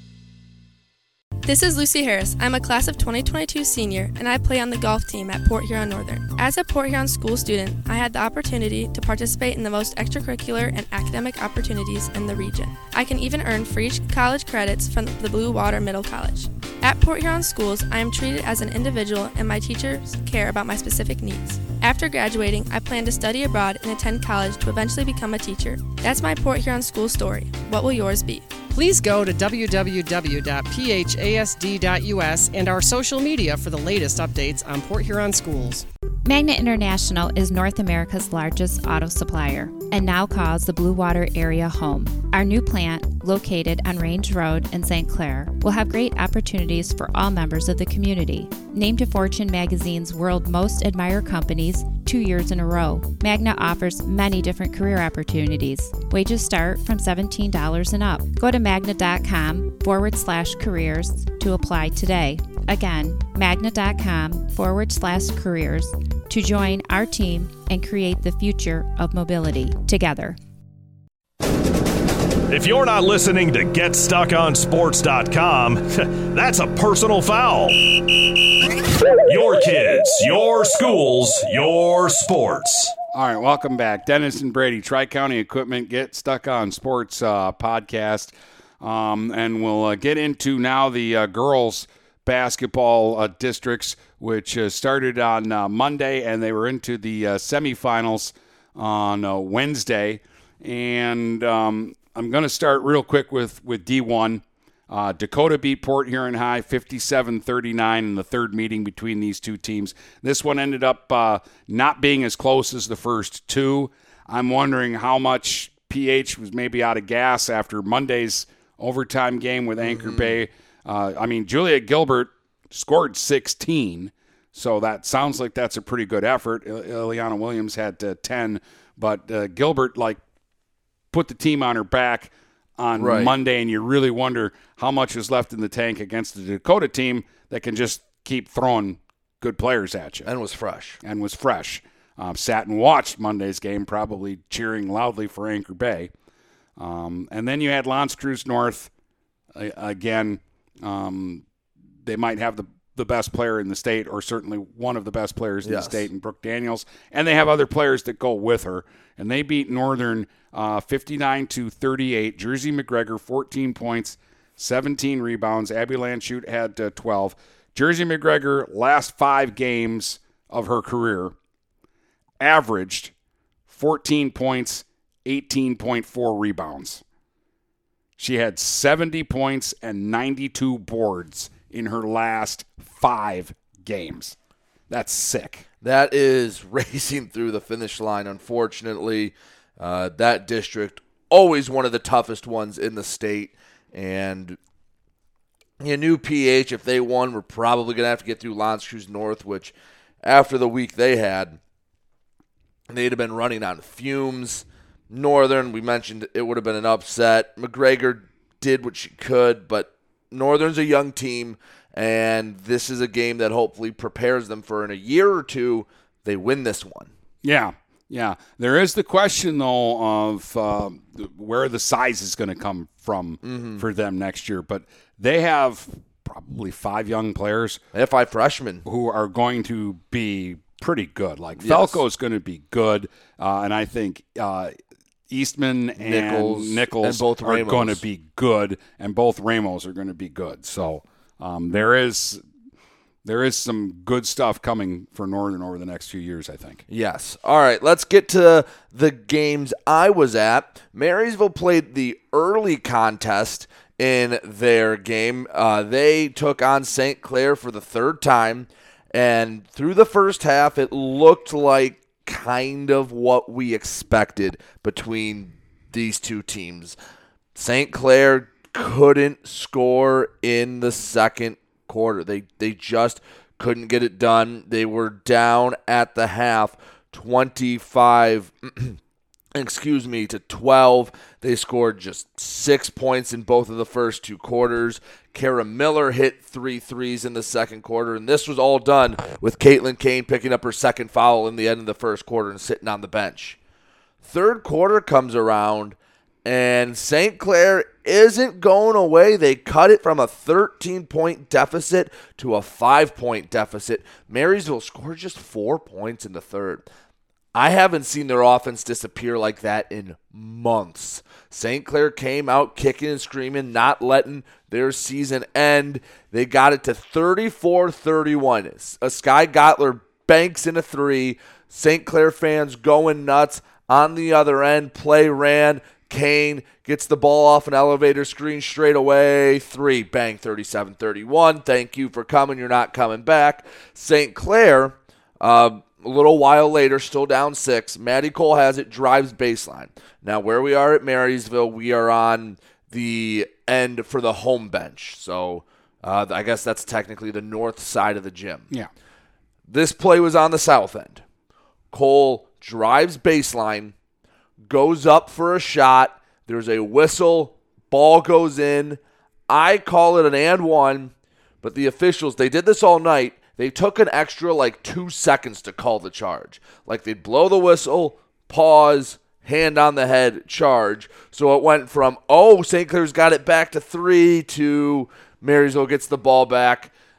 This is Lucy Harris. I'm a class of 2022 senior and I play on the golf team at Port Huron Northern. As a Port Huron school student, I had the opportunity to participate in the most extracurricular and academic opportunities in the region. I can even earn free college credits from the Blue Water Middle College. At Port Huron schools, I am treated as an individual and my teachers care about my specific needs. After graduating, I plan to study abroad and attend college to eventually become a teacher. That's my Port Huron school story. What will yours be? Please go to www.phasd.us and our social media for the latest updates on Port Huron schools. Magna International is North America's largest auto supplier and now calls the Blue Water area home. Our new plant, located on Range Road in St. Clair, will have great opportunities for all members of the community. Named to Fortune magazine's World Most Admired Companies two years in a row, Magna offers many different career opportunities. Wages start from $17 and up. Go to magna.com forward slash careers to apply today. Again, magna.com forward slash careers to join our team and create the future of mobility together. If you're not listening to GetStuckOnSports.com, that's a personal foul. Your kids, your schools, your sports. All right, welcome back. Dennis and Brady, Tri County Equipment Get Stuck on Sports uh, podcast. Um, and we'll uh, get into now the uh, girls' basketball uh, districts, which uh, started on uh, Monday and they were into the semifinals on Wednesday. And um, I'm going to start real quick with, with D1. Uh, Dakota beat Port Huron High 57 39 in the third meeting between these two teams. This one ended up uh, not being as close as the first two. I'm wondering how much PH was maybe out of gas after Monday's overtime game with Anchor Bay. Uh, I mean, Juliet Gilbert scored 16, so that sounds like that's a pretty good effort. Il- Ileana Williams had uh, 10, but uh, Gilbert, like, put the team on her back on Right. Monday, and you really wonder how much is left in the tank against the Dakota team that can just keep throwing good players at you. And was fresh. And was fresh. Um, sat and watched Monday's game, probably cheering loudly for Anchor Bay. Um, and then you had L'Anse Creuse North uh, again. Um, they might have the the best player in the state, or certainly one of the best players in Yes. the state, in Brooke Daniels, and they have other players that go with her. And they beat Northern uh, 59 to 38. Jersey McGregor 14 points, 17 rebounds. Abby Landshut had uh, 12. Jersey McGregor last five games of her career averaged 14 points, 18.4 rebounds. She had 70 points and 92 boards in her last five games. That's sick. That is racing through the finish line, unfortunately. Uh, that district, always one of the toughest ones in the state. And you knew PH, if they won, we're probably going to have to get through L'Anse Creuse North, which after the week they had, they'd have been running on fumes. Northern, we mentioned it would have been an upset. McGregor did what she could, but Northern's a young team, and this is a game that hopefully prepares them for in a year or two they win this one. Yeah, yeah. There is the question though of uh, where the size is going to come from Mhm. for them next year, but they have probably five young players. They have five freshmen who are going to be pretty good. Like Yes. Falco is going to be good, uh, and I think uh, Eastman and Nichols Nichols, and both are going to be good, and both Ramos are going to be good. So um, there is there is some good stuff coming for Northern over the next few years. I think. Yes. All right, let's get to the games I was at. Marysville played the early contest in their game. Uh, they took on St. Clair for the third time, and through the first half, it looked like kind of what we expected between these two teams. St. Clair couldn't score in the second quarter. They they just couldn't get it done. They were down at the half 25 excuse me to 12. They scored just 6 points in both of the first two quarters. Kara Miller hit three threes in the second quarter and this was all done with Caitlin Kane picking up her second foul in the end of the first quarter and sitting on the bench. Third quarter comes around and St. Clair isn't going away. They cut it from a 13 point deficit to a five point deficit. Marysville scored just four points in the third. I haven't seen their offense disappear like that in months. St. Clair came out kicking and screaming, not letting their season end. They got it to 34 31. A Sky Gottler banks in a three. St. Clair fans going nuts. On the other end, play ran. Kane gets the ball off an elevator screen straight away. Three, bang, 37 31. Thank you for coming. You're not coming back. St. Clair, uh, a little while later, still down six. Maddie Cole has it, drives baseline. Now, where we are at Marysville, we are on the end for the home bench. So uh, I guess that's technically the north side of the gym. Yeah. This play was on the south end. Cole drives baseline, goes up for a shot. There's a whistle. Ball goes in. I call it an and one, but the officials, they did this all night. They took an extra like two seconds to call the charge. Like they'd blow the whistle, pause, hand on the head, charge. So it went from, oh, St. Clair's got it back to three to Marysville gets the ball back.